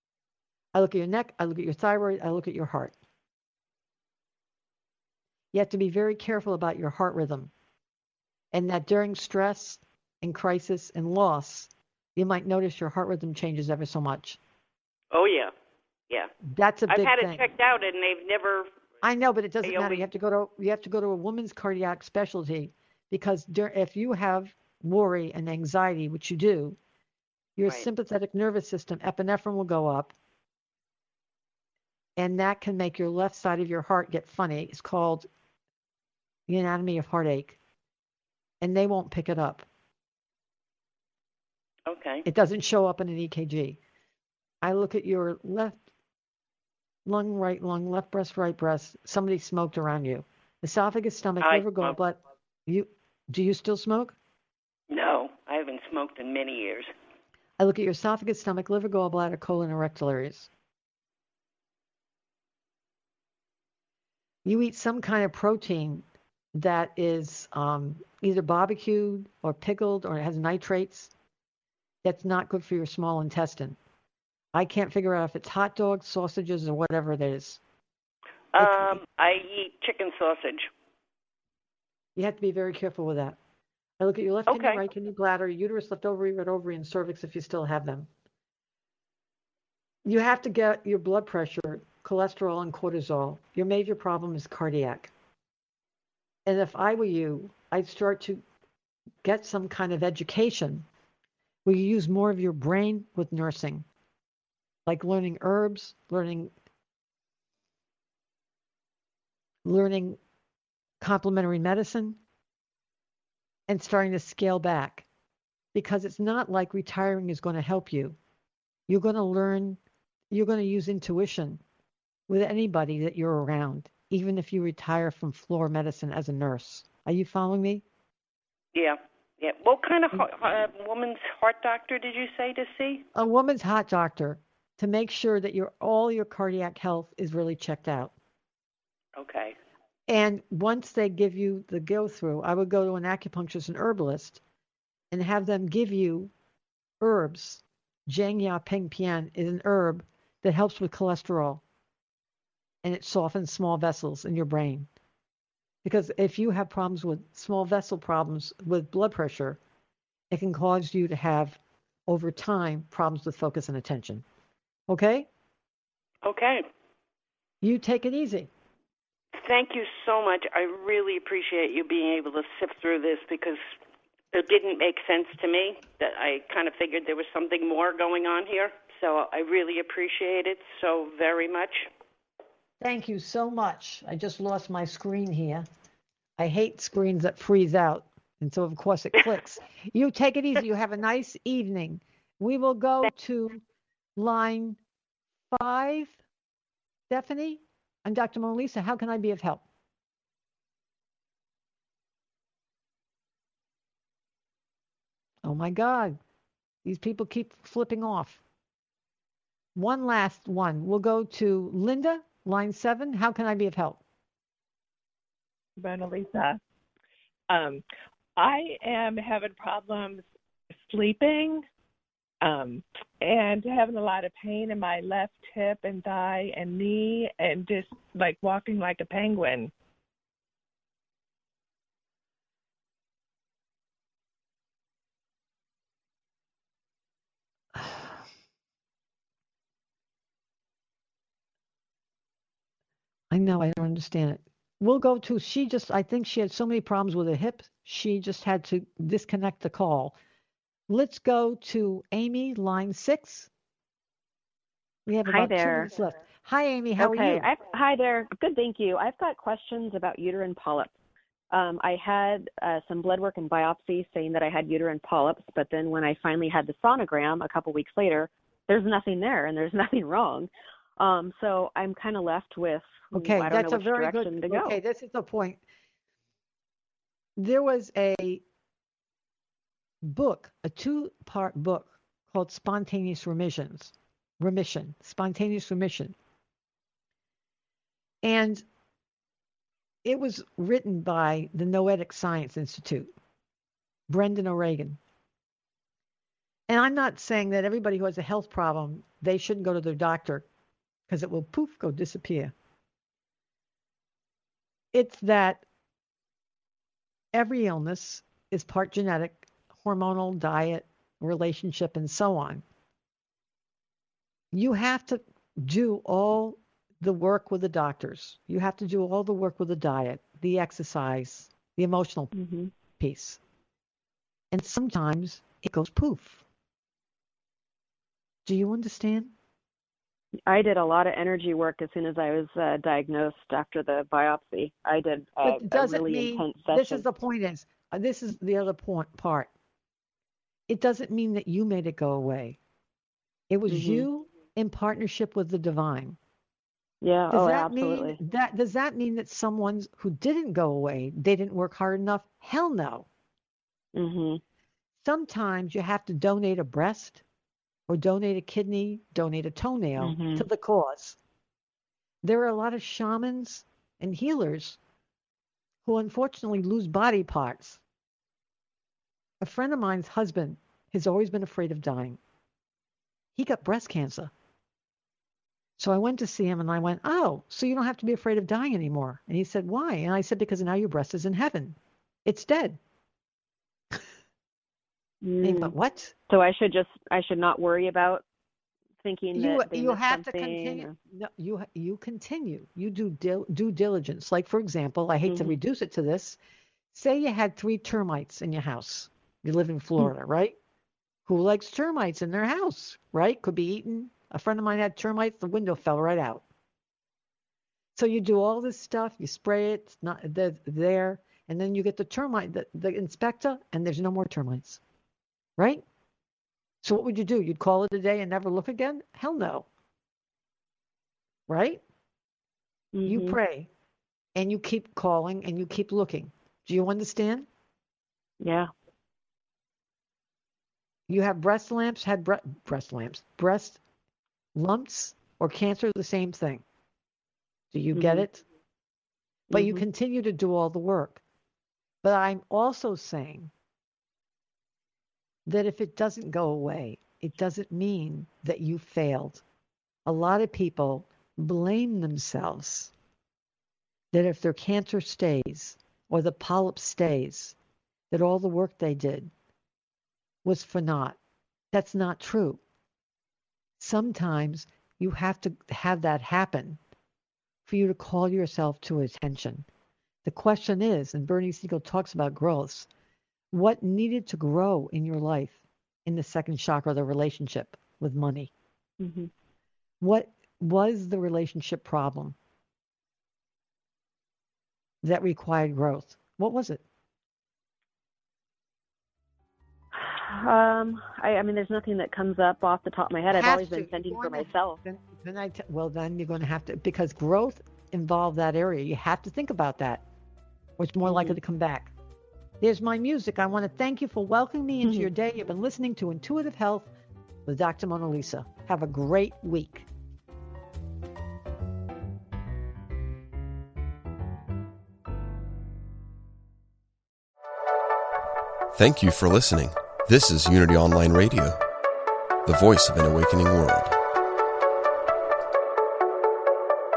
I look at your neck, I look at your thyroid, I look at your heart. You have to be very careful about your heart rhythm. And that during stress and crisis and loss, you might notice your heart rhythm changes ever so much. Oh yeah. Yeah. That's a I've big had thing. it checked out and they've never I know, but it doesn't matter. always- You have to go to you have to go to a woman's cardiac specialty because if you have worry and anxiety, which you do, your Right. sympathetic nervous system epinephrine will go up, and that can make your left side of your heart get funny. It's called the anatomy of heartache, and they won't pick it up. Okay. It doesn't show up in an EKG. I look at your left lung, right lung, left breast, right breast. Somebody smoked around you. Esophagus, stomach, I liver, gallbladder. You do you still smoke? No, I haven't smoked in many years. I look at your esophagus, stomach, liver, gallbladder, colon, and rectal areas. You eat some kind of protein that is um, either barbecued or pickled or it has nitrates. That's not good for your small intestine. I can't figure out if it's hot dogs, sausages, or whatever it is. Um, I eat chicken sausage. You have to be very careful with that. I look at your left kidney, Okay. right kidney, bladder, uterus, left ovary, right ovary, and cervix if you still have them. You have to get your blood pressure, cholesterol, and cortisol. Your major problem is cardiac. And if I were you, I'd start to get some kind of education where you use more of your brain with nursing, like learning herbs, learning learning complementary medicine, and starting to scale back because it's not like retiring is going to help you. You're going to learn, you're going to use intuition with anybody that you're around, even if you retire from floor medicine as a nurse. Are you following me? Yeah. Yeah. What kind of ho- uh, woman's heart doctor did you say to see? A woman's heart doctor to make sure that your all your cardiac health is really checked out. Okay. And once they give you the go through, I would go to an acupuncturist and herbalist and have them give you herbs. Zhang Ya Peng Pian is an herb that helps with cholesterol and it softens small vessels in your brain. Because if you have problems with small vessel problems with blood pressure, it can cause you to have, over time, problems with focus and attention. Okay? Okay. You take it easy. Thank you so much. I really appreciate you being able to sift through this because it didn't make sense to me. That I kind of figured there was something more going on here. So I really appreciate it so very much. Thank you so much. I just lost my screen here. I hate screens that freeze out. And so, of course, it clicks. you take it easy. You have a nice evening. We will go to line five. Stephanie and Dr. Mona Lisa, how can I be of help? Oh my God. These people keep flipping off. One last one. We'll go to Linda, line seven. How can I be of help? Mona Lisa. Um, I am having problems sleeping um, and having a lot of pain in my left hip and thigh and knee and just like walking like a penguin. I know, I don't understand it. We'll go to, she just, I think she had so many problems with her hip, she just had to disconnect the call. Let's go to Amy, line six. We have Hi about two there. minutes left. Hi, Amy, how okay. are you? I've, hi there. Good, thank you. I've got questions about uterine polyps. Um, I had uh, some blood work and biopsy saying that I had uterine polyps, but then when I finally had the sonogram a couple weeks later, there's nothing there and there's nothing wrong. Um, so I'm kind of left with okay. I that's a very good. To okay, this is the point. There was a book, a two-part book called Spontaneous Remissions, Remission, Spontaneous Remission, and it was written by the Noetic Science Institute, Brendan O'Regan. And I'm not saying that everybody who has a health problem, they shouldn't go to their doctor because it will poof go disappear. It's that every illness is part genetic, hormonal, diet, relationship, and so on. You have to do all the work with the doctors. You have to do all the work with the diet, the exercise, the emotional mm-hmm. piece. And sometimes it goes poof. Do you understand? I did a lot of energy work as soon as I was uh, diagnosed after the biopsy. I did uh, but does a really mean, intense session. This is the point is, uh, this is the other point part. It doesn't mean that you made it go away. It was mm-hmm. you in partnership with the divine. Yeah. Does oh, that absolutely. mean that does that mean that someone who didn't go away, they didn't work hard enough? Hell no. Mm-hmm. Sometimes you have to donate a breast or donate a kidney, donate a toenail mm-hmm. to the cause. There are a lot of shamans and healers who unfortunately lose body parts. A friend of mine's husband has always been afraid of dying. He got breast cancer. So I went to see him and I went, Oh, so you don't have to be afraid of dying anymore. And he said, Why? And I said, Because now your breast is in heaven. It's dead. Mm. But what? So I should just I should not worry about thinking you, that you have to continue. or- No, you you continue. You do dil, due diligence. Like for example, I hate to Mhm. reduce it to this. Say you had three termites in your house. You live in Florida, right? Who likes termites in their house, right? Could be eaten. A friend of mine had termites. The window fell right out. So you do all this stuff. You spray it. It's not there, and then you get the termite the, the inspector, and there's no more termites, right? So what would you do? You'd call it a day and never look again? Hell no. Right? You Mhm. pray and you keep calling and you keep looking. Do you understand? Yeah. You have breast lamps, had bre- breast lamps, breast lumps or cancer, the same thing. Do you get Mhm. it? But you Mhm. continue to do all the work. But I'm also saying that if it doesn't go away, it doesn't mean that you failed. A lot of people blame themselves that if their cancer stays or the polyp stays, that all the work they did was for naught. That's not true. Sometimes you have to have that happen for you to call yourself to attention. The question is, and Bernie Siegel talks about growths, what needed to grow in your life in the second chakra, the relationship with money? Mhm. What was the relationship problem that required growth? What was it? Um, I, I mean, there's nothing that comes up off the top of my head. I've always to. been sending for myself. Then, then I t- well, then you're going to have to because growth involved that area. You have to think about that, or it's more likely Mhm. to come back. There's my music. I want to thank you for welcoming me into Mhm. your day. You've been listening to Intuitive Health with Dr. Mona Lisa. Have a great week. Thank you for listening. This is Unity Online Radio, the voice of an awakening world.